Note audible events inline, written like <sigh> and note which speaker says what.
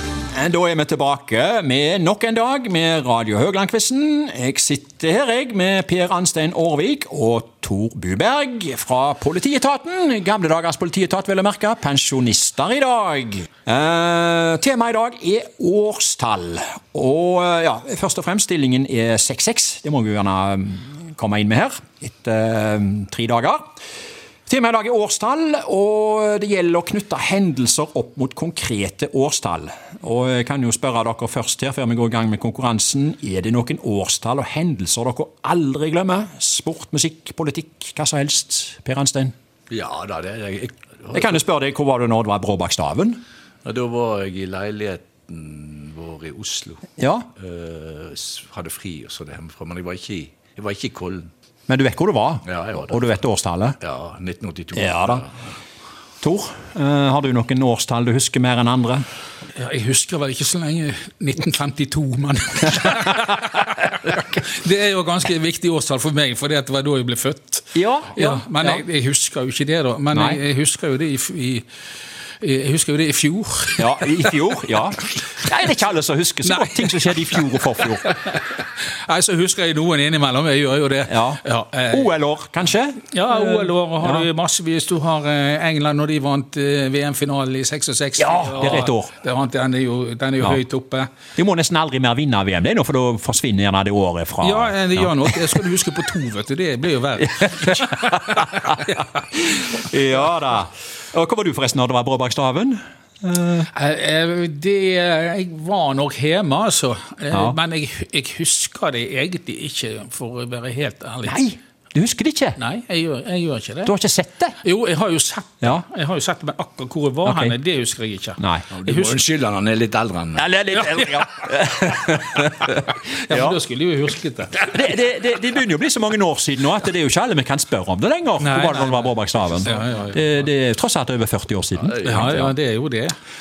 Speaker 1: Eh, Da er vi tilbake med nok en dag med Radio Haugland-quizen. Jeg sitter her jeg med Per Anstein Aarvik og Tor Buberg fra politietaten. Gamle dagers politietat, vil jeg merke. Pensjonister i dag. Eh, temaet i dag er årstall. Og eh, ja, først og fremst stillingen er 6-6. Det må vi jo gjerne eh, komme inn med her etter eh, tre dager. Temaet i dag er årstall, og det gjelder å knytte hendelser opp mot konkrete årstall. Og jeg kan jo spørre dere først her, før vi går i gang med konkurransen. Er det noen årstall og hendelser dere aldri glemmer? Sport, musikk, politikk, hva som helst? Per Anstein?
Speaker 2: Ja da, det jeg,
Speaker 1: Jeg kan jo spørre deg, hvor var du når det var Bråbakkstaven?
Speaker 2: ja, Da var jeg i leiligheten vår i Oslo.
Speaker 1: Ja,
Speaker 2: Eh, s- hadde fri og sånn hjemmefra, men jeg var ikke i, jeg var ikke i Kollen.
Speaker 1: men du vet hvor du var?
Speaker 2: Ja, jeg var der.
Speaker 1: Og du vet årstallet?
Speaker 2: Ja, 1982.
Speaker 1: Ja da. Tor, eh, har du noen årstall du husker mer enn andre?
Speaker 3: Ja, jeg husker vel ikke så lenge 1952, men <laughs> Det er jo et ganske viktig årstall for meg, for det var da jeg ble født.
Speaker 1: Ja, ja,
Speaker 3: men
Speaker 1: ja.
Speaker 3: Jeg, jeg husker jo ikke det, da. Men
Speaker 1: Nei.
Speaker 3: jeg, jeg husker jo det i, f- i jeg husker jo det i fjor. <laughs>
Speaker 1: Ja, i fjor, ja. Nei, det er ikke alle som husker så
Speaker 3: Nei.
Speaker 1: godt ting som skjedde i fjor og forfjor.
Speaker 3: Nei, så husker jeg noen innimellom. Jeg gjør jo det.
Speaker 1: Ja.
Speaker 3: eh,
Speaker 1: OL-år, kanskje?
Speaker 3: ja OL-året har
Speaker 1: Ja.
Speaker 3: du massevis. Du har eh, England når de vant eh, VM-finalen i 66.
Speaker 1: Ja, det er rett år.
Speaker 3: Ja, Den er jo, den er jo
Speaker 1: Ja.
Speaker 3: høyt oppe.
Speaker 1: De må nesten aldri mer vinne VM, det er nå, for da forsvinner gjerne det året fra
Speaker 3: Ja, eh, det gjør noe. Jeg skulle huske på to, vet du. Det blir jo
Speaker 1: <laughs>
Speaker 3: verre.
Speaker 1: Ja da. Og Hvor var du forresten når det var Bråbakkstaven?
Speaker 3: Eh, eh, Det, jeg var nok hjemme, altså. Eh,
Speaker 1: Ja.
Speaker 3: Men jeg, jeg husker det egentlig ikke, for å være helt ærlig.
Speaker 1: Nei, du husker det ikke?
Speaker 3: Nei, jeg gjør, jeg gjør ikke det.
Speaker 1: Du har ikke sett det?
Speaker 3: Jo, jeg har jo sett det,
Speaker 1: Ja.
Speaker 3: Jeg har jo sett det, men akkurat hvor jeg var
Speaker 1: Ok.
Speaker 3: henne, det husker jeg ikke.
Speaker 1: Nei.
Speaker 2: Du
Speaker 3: Jeg
Speaker 2: må
Speaker 3: husker,
Speaker 2: unnskylde han, han er litt eldre enn meg.
Speaker 1: Eller litt eldre, ja.
Speaker 3: ja, men
Speaker 1: Ja.
Speaker 3: Da skulle jeg jo husket det.
Speaker 1: Det, det, det, det begynner jo å bli så mange år siden nå at det er jo ikke alle vi kan spørre om det lenger.
Speaker 3: Nei,
Speaker 1: Hvor var det når det
Speaker 3: nei,
Speaker 1: var Bråbakkstaven?
Speaker 3: Ja, ja, ja.
Speaker 1: Det, det er tross alt over 40 år siden.
Speaker 3: Ja, ja, det er jo det.